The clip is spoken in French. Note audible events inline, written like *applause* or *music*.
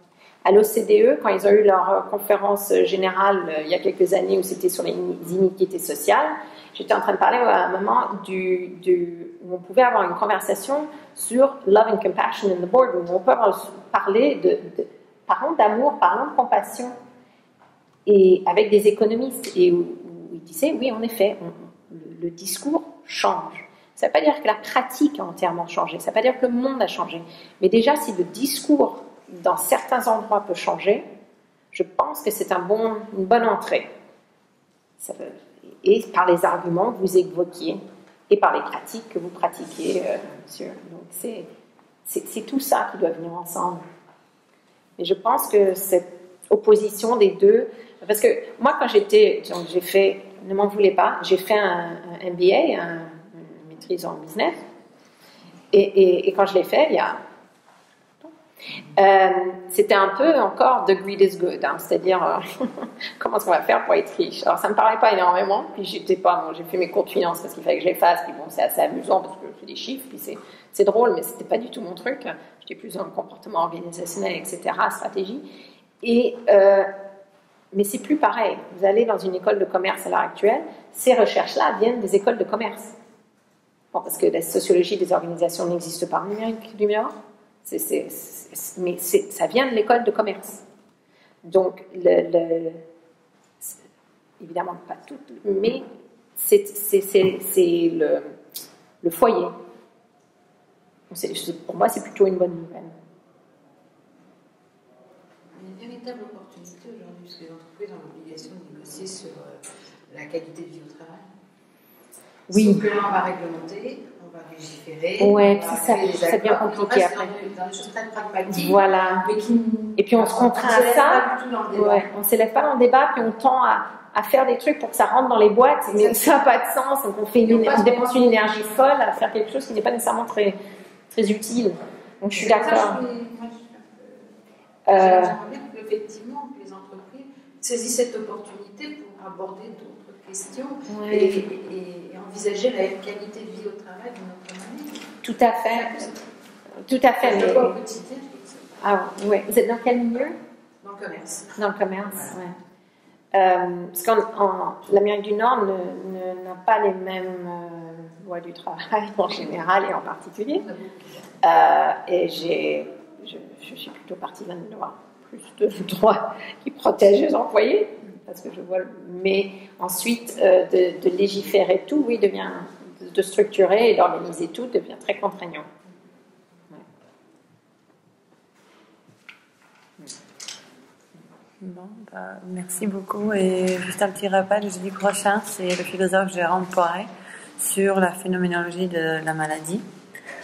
À l'OCDE, quand ils ont eu leur euh, conférence générale euh, il y a quelques années où c'était sur les iniquités sociales, j'étais en train de parler à un moment où on pouvait avoir une conversation sur love and compassion in the boardroom. où On peut parler de, parlons d'amour, parlons de compassion, et avec des économistes, et où, ils disaient oui, en effet, le discours change. Ça ne veut pas dire que la pratique a entièrement changé, ça ne veut pas dire que le monde a changé, mais déjà si le discours dans certains endroits peut changer, je pense que c'est une bonne entrée. Et par les arguments que vous évoquiez, et par les pratiques que vous pratiquez, euh. Donc c'est, tout ça qui doit venir ensemble. Et je pense que cette opposition des deux, parce que moi quand j'étais, j'ai fait, ne m'en voulez pas, j'ai fait un, un MBA, un- en business, et, et, quand je l'ai fait, il y a euh, c'était un peu encore the greed is good, hein, c'est-à-dire euh, *laughs* comment est-ce qu'on va faire pour être riche? Alors ça me parlait pas énormément, puis j'étais pas, bon, j'ai fait mes cours de finance parce qu'il fallait que je les fasse, puis bon c'est assez amusant parce que je fais des chiffres, puis c'est, c'est drôle, mais c'était pas du tout mon truc. J'étais plus dans le comportement organisationnel, etc., stratégie. Et euh, mais c'est plus pareil. Vous allez dans une école de commerce à l'heure actuelle, ces recherches-là viennent des écoles de commerce. Bon, parce que la sociologie des organisations n'existe pas en Amérique du mais ça vient de l'école de commerce. Donc, évidemment pas tout, mais c'est le, le, foyer. Pour moi, c'est plutôt une bonne nouvelle. Il y a une véritable opportunité aujourd'hui, parce que les entreprises ont l'obligation de négocier sur euh, la qualité de vie au travail. Oui. Sauf que là, on va réglementer, on va légiférer. Ouais, puis ça, ça devient compliqué après. Dans des choses très pragmatiques. Voilà. Mais qui, et puis on se contraint à ça. Ouais, on ne s'élève pas dans le débat, puis on tend à, à, faire des trucs pour que ça rentre dans les boîtes, mais ça n'a pas de sens. Donc on, fait une, on dépense une énergie folle à faire quelque chose qui n'est pas nécessairement très, très utile. Donc je suis d'accord. Euh, bien qu'effectivement les entreprises saisissent cette opportunité pour aborder d'autres questions ouais. et, et, et, envisager la qualité de vie au travail d'une autre manière. Tout à fait. Tout à fait. Mais... Pas quotidien, ah ouais. Vous êtes dans quel milieu? Dans le commerce. Dans le commerce, ouais. Euh, parce qu'en l'Amérique du Nord n'a pas les mêmes euh, lois du travail *laughs* en général et en particulier. Euh, et j'ai, je, je, suis plutôt partisane de lois plus de droits qui protègent les employés, parce que je vois. Mais ensuite, euh, de, de, légiférer tout, oui, devient de structurer et d'organiser tout devient très contraignant. Bon, bah, merci beaucoup. Et juste un petit rappel, le jeudi prochain, c'est le philosophe Jérôme Poiret sur la phénoménologie de la maladie.